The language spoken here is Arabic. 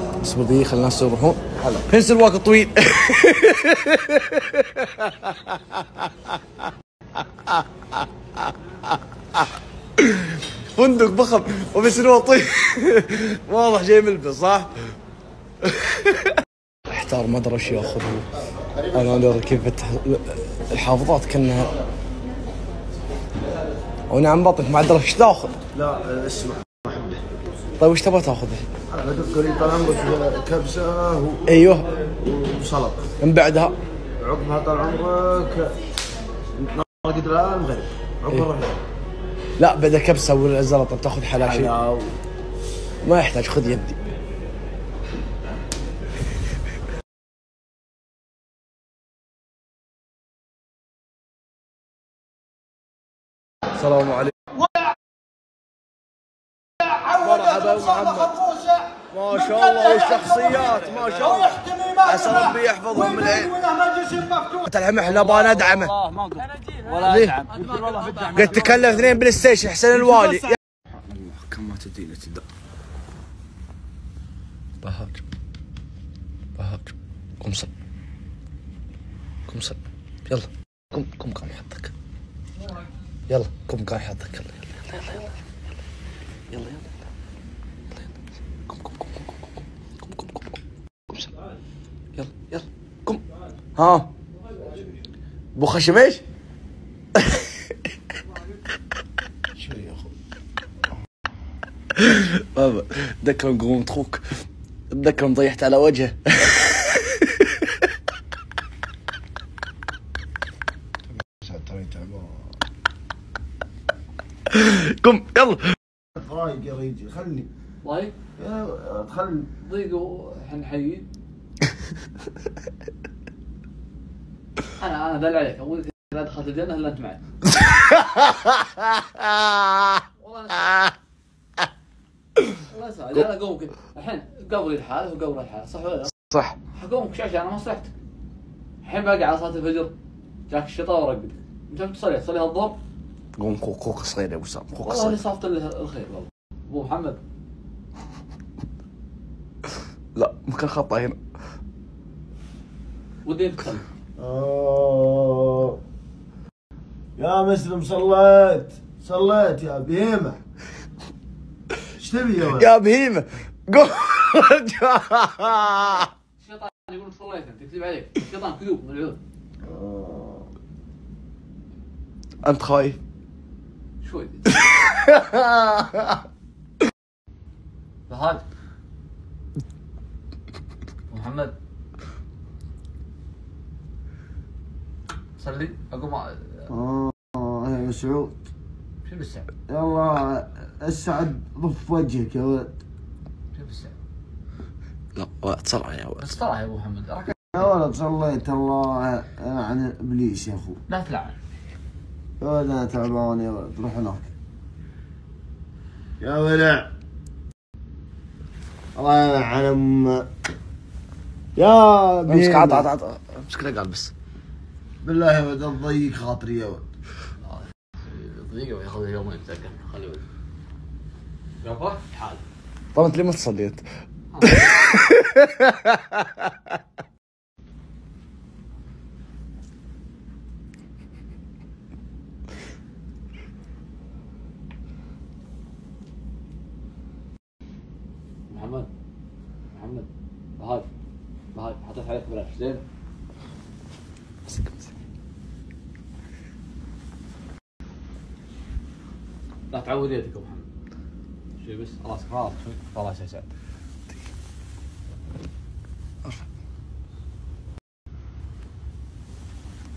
اصبر دقيقة خلي الناس يروحون فين سلواك الطويل؟ فندق ضخم سلوى طويل واضح جاي ملبس صح؟ احتار ما ادري إيش ياخذ. أنا أنا كيف فتح الحافظات كانها وأنا عم بطنك ما ادري إيش تأخذ؟ لا اسمع. طيب وش تبغى تاخذ الحين؟ أنا دكتور طال عمرك كبسة و- أيوه. وسلطه من بعدها. عقبها طال عمرك ناقد الآن عقبها نروح لا بدا كبسة ولا زلطة بتأخذ حلا شيء. حلا ما يحتاج خذ يدي. السلام عليكم. مرحبا محمد. ما شاء الله والشخصيات ما شاء الله. عسى ربي يحفظهم من العين الحين إحنا نبغى ندعمه ولا؟ أدعم. قد تكلف اثنين بلاي ستيشن حسين الوالي. كم ما تدين تدع بهاج. بهاج. قم صل. قم صل. يلا. قم قم قام حظك يلا قم قام حظك يلا يلا يلا يلا يلا يلا قم قم قم قم قم قم قم قم يلا يلا قم ها ابو خشم إيش؟ بابا ذكر قوم أخوك اتذكر ضيحت على وجهه قم يلا. رايق يا ريجي خلني. يا- خل ضيقوا إحنا حيين أنا أنا دل عليك. أقول لك لا دخلت الجنة الا أنت معي. والله الله يسعدك أنا اقوم كذا الحين قبل الحاله وقبل الحاله صح ولا لا؟ صح. حقومك شاشة أنا مصلحتك الحين باقي على صلاة الفجر. جاك الشيطان ورقدك أنت بتصلي؟ تصليها الظهر؟ قوم أخوك أخوك صغير يا أبو سام أخوك والله صافت له الخير والله. أبو محمد. لا مكان خطأ هنا. ودي تصلي آه. يا مسلم صليت. صليت يا بهيمة. إيش تبي يا ولد؟ يا بهيمة قوم. الشيطان يقول لك صليت أنت يكذب عليك. الشيطان كذوب ملعون. أنت خايف؟ شوي فهد. محمد. صلي. أقوم آه مسعود. شو بالسعر؟ يلا أسعد ضف وجهك يا ولد. شو بالسعر؟ لا صلع يا ولد. بس طلع يا أبو محمد. يا ولد صليت. الله عن إبليس يا أخو. لا تلعن. يا ولد أنا تعبان يا ولد روح هناك. يا ولد الله يلعن أمك يا امسك عط عط. عط. امسك لك قال بس. بالله يا ولد تضيق خاطري يا ولد. دقيقة وياخذ يومين خلي ولد. يابا؟ حال. طب انت ليه ما صليت؟ محمد محمد فهد فهد حطيت امسك لا تعود يدك يا محمد. شوي بس. خلاص شوي خلاص يا سعد